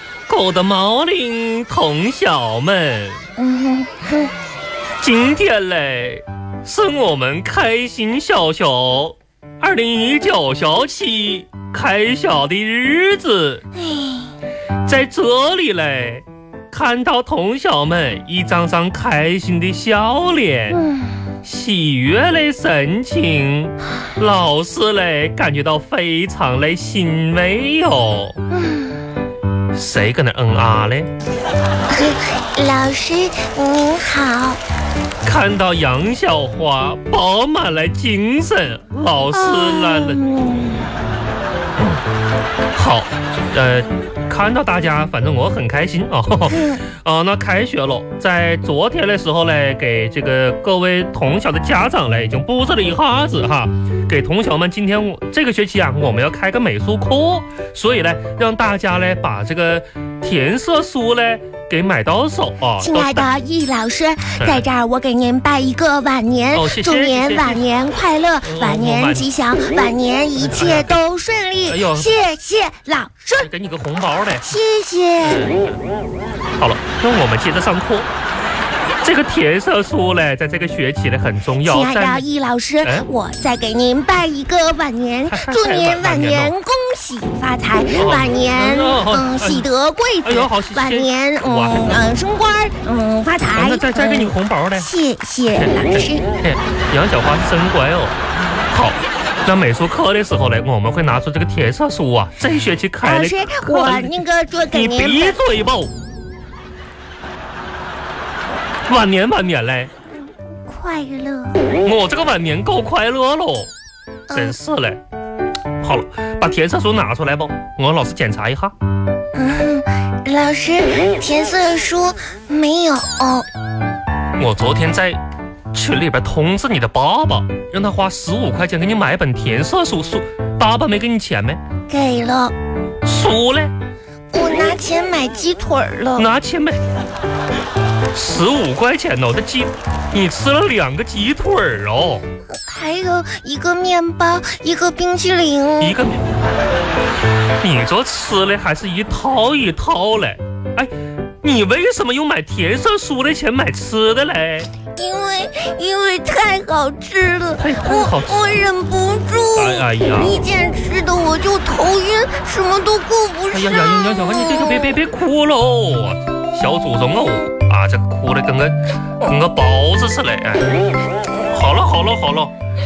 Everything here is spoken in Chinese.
狗的毛领同学们，嗯哼，今天嘞是我们开心小学二零一九学期开学的日子，哎，在这里嘞，看到同学们一张张开心的笑脸。嗯，喜悦嘞神情，老师嘞感觉到非常嘞欣慰哟。谁跟那嗯啊嘞？老师您好。看到杨小花饱满了精神，老师来了。嗯好，呃，看到大家，反正我很开心啊。 哦嗯啊，那开学了，在昨天的时候嘞，给这个各位同学的家长嘞，已经布置了一下子哈，给同学们今天我这个学期啊，我们要开个美术课，所以呢，让大家嘞把这个填色书嘞给买到手啊。亲爱的易老师，嗯在这儿我给您拜一个晚年哦谢谢，祝谢谢哦您晚年快乐，晚年吉祥，晚年一切都顺利哎呦。谢谢老师，都给你个红包嘞。谢谢。好了，那我们接着上课。这个填色书嘞，在这个学期嘞很重要。亲爱在的易老师哎，我再给您拜一个晚 年还，还祝您还晚晚年年恭喜发财哦，晚哎年呦嗯哎喜得贵哎呦子好谢谢，晚年哇嗯嗯升官儿嗯发啊财。那再再给你个嗯红包嘞。谢谢老师。嘿杨小花是真乖哦。好，那美术课的时候呢，我们会拿出这个铁色书啊。这学期开老了师课，，我那个呃桌给你您闭拜嘴吧。晚年晚年嘞，快乐。我这个晚年够快乐喽，真是嘞。好了，把填色书拿出来吧，我让老师检查一下。嗯，老师，填色书没有。哦我昨天在群里边通知你的爸爸，让他花十五块钱给你买一本填色书书，爸爸没给你钱没？给了，书嘞？我拿钱买鸡腿儿了。拿钱买，十五块钱呢，我的鸡，你吃了两个鸡腿儿哦，还有一个面包，一个冰淇一淋。个，你这吃的还是一套一套嘞，哎，你为什么用买填色书的钱买吃的嘞？因为因为太好吃了，太太哎好我吃我忍不住。哎哎呀一见吃的我就头晕，什么都顾不哎上。呀呀，杨小花，你这就别别别哭喽，小祖宗哦，啊，这哭的跟个跟个包子似的，哎，好了好了好了，